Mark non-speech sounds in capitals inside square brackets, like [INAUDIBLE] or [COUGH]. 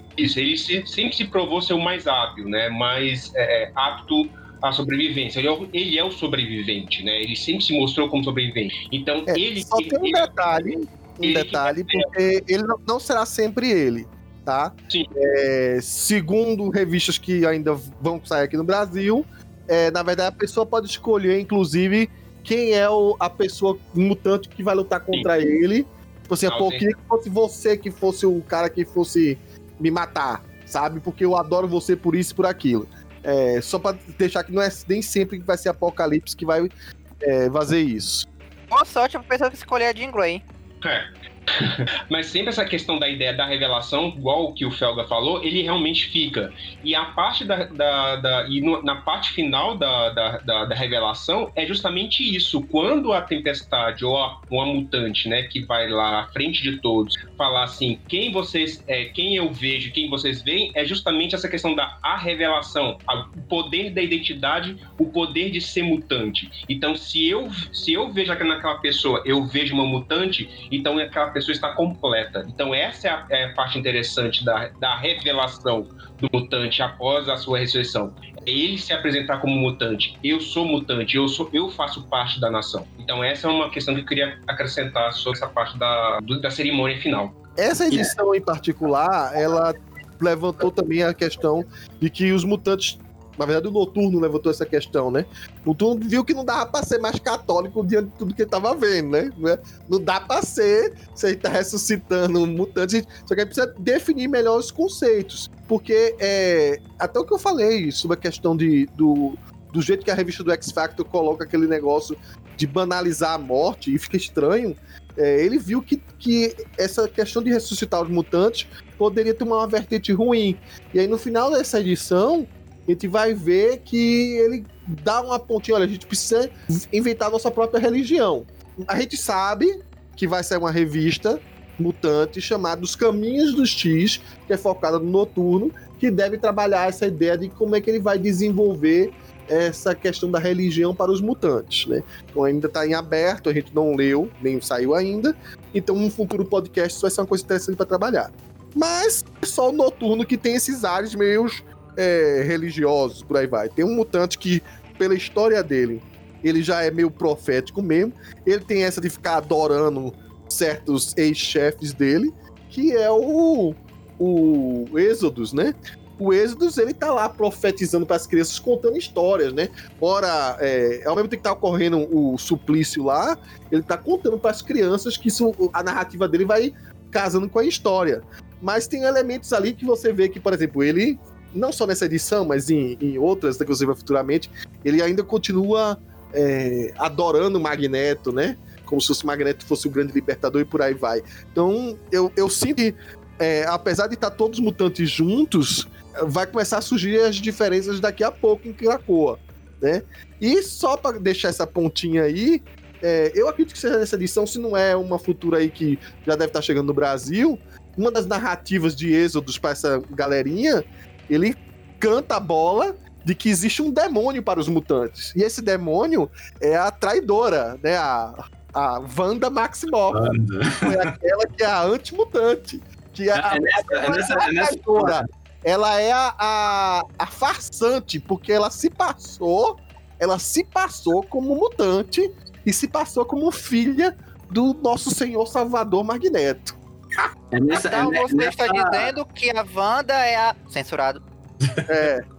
Isso, ele se, sempre se provou ser o mais hábil, né? Mais é, é apto à sobrevivência. Ele é, o, ele é, o, sobrevivente, né? Ele sempre se mostrou como sobrevivente. Então é, ele só ele, tem um detalhe, um detalhe, porque ele não, não será sempre ele tá? Sim. É, segundo revistas que ainda vão sair aqui no Brasil, é, na verdade a pessoa pode escolher, inclusive, quem é o, a pessoa mutante que vai lutar contra sim. ele. Tipo assim, pô, queria que fosse você que fosse o cara que fosse me matar, sabe? Porque eu adoro você por isso e por aquilo. É, só pra deixar que não é nem sempre que vai ser Apocalipse que vai é, fazer isso. Boa sorte pra pessoa que escolher a Jean Grey. É. [LAUGHS] Mas sempre essa questão da ideia da revelação, igual o que o Felga falou, ele realmente fica. E a parte da. da, da e no, na parte final da, da, da, revelação é justamente isso. Quando a tempestade ou a, ou a mutante, né, que vai lá à frente de todos, falar assim, quem vocês. É, quem eu vejo, quem vocês veem, é justamente essa questão da a revelação, a, o poder da identidade, o poder de ser mutante. Então, se eu, se eu vejo naquela pessoa, eu vejo uma mutante, então aquela pessoa está completa. Então, essa é a, é a parte interessante da, da revelação do mutante após a sua ressurreição. É ele se apresentar como mutante. Eu sou mutante, eu, sou, eu faço parte da nação. Então, essa é uma questão que eu queria acrescentar sobre essa parte da, da cerimônia final. Essa edição em particular, ela levantou também a questão de que os mutantes na verdade, o Noturno levantou essa questão, né? O Noturno viu que não dava pra ser mais católico diante de tudo que ele tava vendo, né? Não dá pra ser, você tá ressuscitando um mutante, só que aí precisa definir melhor os conceitos. Porque, é, até o que eu falei sobre a questão de, do, do jeito que a revista do X Factor coloca aquele negócio de banalizar a morte, e fica estranho, é, ele viu que, que essa questão de ressuscitar os mutantes poderia ter uma vertente ruim. E aí, no final dessa edição, a gente vai ver que ele dá uma pontinha, olha, a gente precisa inventar nossa própria religião. A gente sabe que vai ser uma revista mutante chamada Os Caminhos dos X, que é focada no noturno, que deve trabalhar essa ideia de como é que ele vai desenvolver essa questão da religião para os mutantes, né? Então ainda está em aberto, a gente não leu, nem saiu ainda. Então um futuro podcast isso vai ser uma coisa interessante para trabalhar. Mas é só o noturno que tem esses ares meio é, religiosos, por aí vai. Tem um mutante que, pela história dele, ele já é meio profético mesmo. Ele tem essa de ficar adorando certos ex-chefes dele, que é o, o Êxodos, né? O Êxodos, ele tá lá profetizando para as crianças, contando histórias, né? Ora, é, ao mesmo tempo que tá ocorrendo o suplício lá, ele tá contando para as crianças que isso, a narrativa dele vai casando com a história. Mas tem elementos ali que você vê que, por exemplo, ele não só nessa edição, mas em, em outras, inclusive futuramente, ele ainda continua é, adorando Magneto, né? Como se o Magneto fosse o grande libertador e por aí vai. Então, eu, eu sinto que, é, apesar de estar todos os mutantes juntos, vai começar a surgir as diferenças daqui a pouco em Krakoa, né? E só para deixar essa pontinha aí, é, eu acredito que seja nessa edição, se não é uma futura aí que já deve estar chegando no Brasil, uma das narrativas de Êxodos para essa galerinha ele canta a bola de que existe um demônio para os mutantes. E esse demônio é a traidora, né? A, a Wanda Maximoff. Wanda. Foi aquela que é a antimutante. Que é, a, É nessa- é nessa- é nessa traidora. Ela é a, a, a farsante, porque ela se passou, ela se passou como mutante e se passou como filha do nosso Senhor Salvador Magneto. É nessa, Então é você está nessa- dizendo que a Wanda é a. Censurado. [LAUGHS] É,